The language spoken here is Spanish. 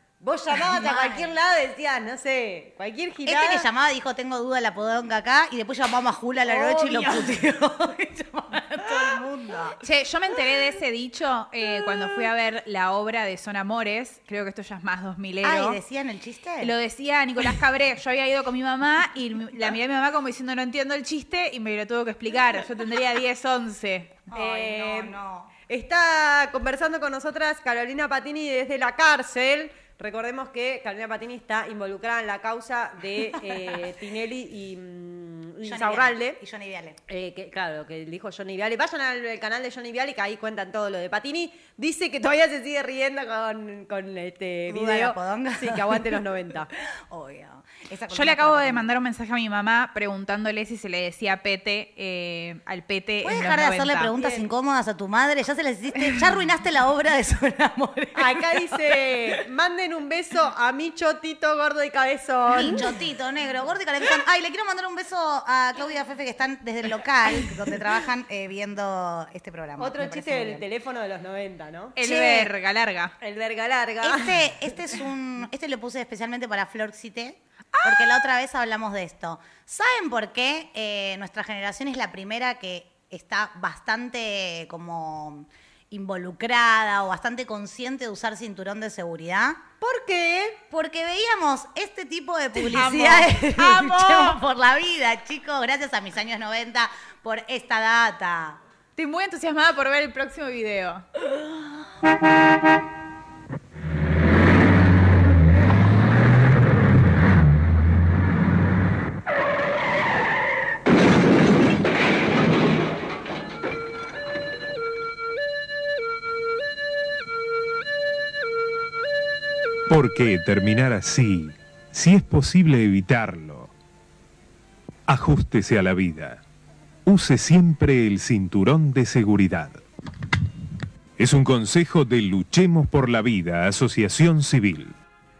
vos llamabas a Mal. cualquier lado y decías, no sé, cualquier girada. Este que llamaba dijo, tengo duda la podonga acá, y después llamamos a Jula a la noche y lo Obvio. puteó. Y llamaba a todo el mundo. Che, yo me enteré de ese dicho eh, cuando fui a ver la obra de Son Amores. Creo que esto ya es más 2000 Ay, Ah, ¿decían el chiste? Lo decía Nicolás Cabré. Yo había ido con mi mamá y m- la miré a mi mamá como diciendo no entiendo el chiste y me lo tuvo que explicar. Yo tendría 10, 11. Eh, Ay, no, no. Está conversando con nosotras Carolina Patini desde la cárcel. Recordemos que Carolina Patini está involucrada en la causa de eh, Tinelli y, mm, y Johnny Insaurralde. Viale, Y Johnny Viale. Eh, que, claro, que dijo Johnny Viale. Vayan al, al canal de Johnny Viale, que ahí cuentan todo lo de Patini. Dice que todavía se sigue riendo con, con este Duda la video. podonga. Sí, que aguante los 90. Obvio. Esa Yo le columna acabo para de Podonga. mandar un mensaje a mi mamá preguntándole si se le decía pete eh, al pete. ¿Puedes en dejar de los hacerle 90? preguntas incómodas a tu madre? Ya se las hiciste, ya arruinaste la obra de Sonamores. Acá dice, manden un beso a mi chotito gordo y cabezón. Pinchotito, negro, gordo y calentón. Ay, le quiero mandar un beso a Claudia Fefe que están desde el local donde trabajan eh, viendo este programa. Otro Me chiste parece muy del bien. teléfono de los 90, ¿no? El Che. verga, larga. El verga larga. Ah. Este, este es un. Este lo puse especialmente para Florxite, porque la otra vez hablamos de esto. ¿Saben por qué eh, nuestra generación es la primera que está bastante como involucrada o bastante consciente de usar cinturón de seguridad? ¿Por qué? Porque veíamos este tipo de publicidades Amo, amo. por la vida, chicos, gracias a mis años 90 por esta data. Estoy muy entusiasmada por ver el próximo video. ¿Por qué terminar así si es posible evitarlo? Ajústese a la vida. Use siempre el cinturón de seguridad. Es un consejo de Luchemos por la Vida, Asociación Civil.